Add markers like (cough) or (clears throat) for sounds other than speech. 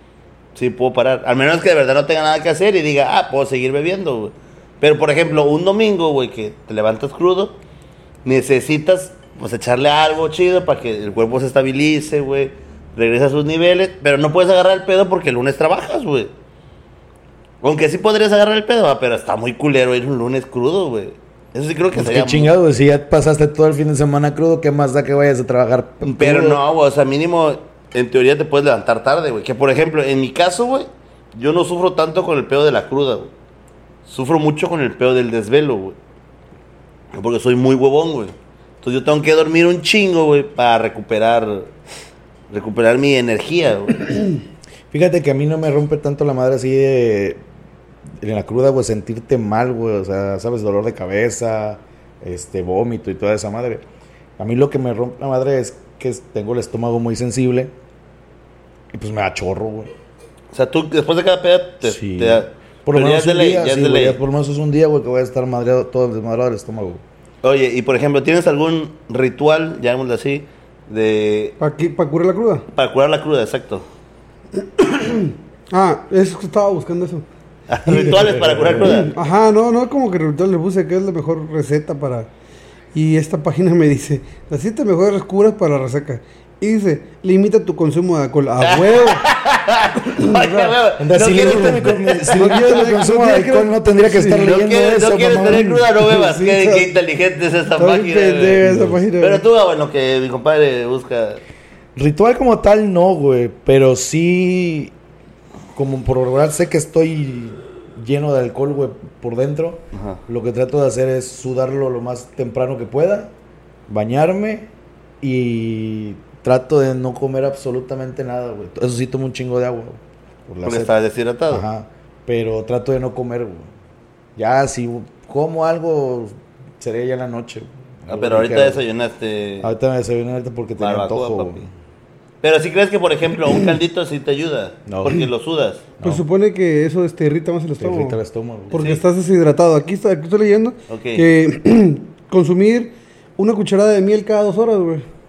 Sí, puedo parar. Al menos que de verdad no tenga nada que hacer y diga, ah, puedo seguir bebiendo, güey. Pero, por ejemplo, un domingo, güey, que te levantas crudo, necesitas pues echarle algo chido para que el cuerpo se estabilice, güey. Regresa a sus niveles, pero no puedes agarrar el pedo porque el lunes trabajas, güey. Aunque sí podrías agarrar el pedo, ah, pero está muy culero ir un lunes crudo, güey. Eso sí creo que Pues sería qué muy- chingado, güey, si ya pasaste todo el fin de semana crudo, ¿qué más da que vayas a trabajar? Pero crudo? no, güey, o sea, mínimo, en teoría te puedes levantar tarde, güey. Que por ejemplo, en mi caso, güey, yo no sufro tanto con el pedo de la cruda, güey. Sufro mucho con el pedo del desvelo, güey. Porque soy muy huevón, güey. Entonces yo tengo que dormir un chingo, güey, para recuperar, recuperar mi energía, güey. Fíjate que a mí no me rompe tanto la madre así de. En la cruda, güey, sentirte mal, güey. O sea, sabes, dolor de cabeza, este, vómito y toda esa madre. A mí lo que me rompe la madre es que es- tengo el estómago muy sensible. Y pues me da chorro, güey. O sea, tú después de cada peda te, Sí. te da- Por pero lo ya menos es de un ley, día, ya es sí, de güey, ley. ya por lo menos es un día, güey, que voy a estar madreado, todo desmadrado del estómago. Oye, y por ejemplo, ¿tienes algún ritual, llamémoslo así, de ¿Para curar la cruda? para curar la cruda, (laughs) exacto? Ah, es que estaba buscando eso. Rituales para curar (laughs) cruda. (clears throat) Ajá, no, no, como que ritual le puse que es la mejor receta para... Y esta (laughs) página me dice, las siete mejores curas para la resaca. Y dice, limita tu consumo de alcohol. ¡A huevo! Ay, qué hueva. Anda, no si quieres, no- tener- si no quieres el consumo (laughs) de alcohol, no tendría que estar no leyendo quieres- no eso, quieres mamón. tener cruda, no bebas. (laughs) Sí, qué, está- qué inteligente es esta está bien página. güey. pendeja esa página, Pero güey. tú, ah, bueno, que mi compadre busca. Ritual como tal no, güey, pero sí como por verdad sé que estoy lleno de alcohol, güey, por dentro. Ajá. Lo que trato de hacer es sudarlo lo más temprano que pueda, bañarme y trato de no comer absolutamente nada, güey. Eso sí tomo un chingo de agua. güey, por la Porque sed. está deshidratado. Ajá. Pero trato de no comer, güey. Ya si como algo sería ya en la noche. Ah, pero ahorita desayunaste. Ah. Ahorita me desayuné ahorita porque tenía Barbacoa, antojo, papi. güey. Pero si crees que, por ejemplo, (clears throat) un caldito sí te ayuda. No. Porque lo sudas. Pues No. supone que eso este, irrita más el Te estómago. irrita el estómago. güey. Porque Sí. estás deshidratado. Aquí, está, aquí estoy leyendo Ok. que (clears throat) consumir una cucharada de miel cada dos horas, güey.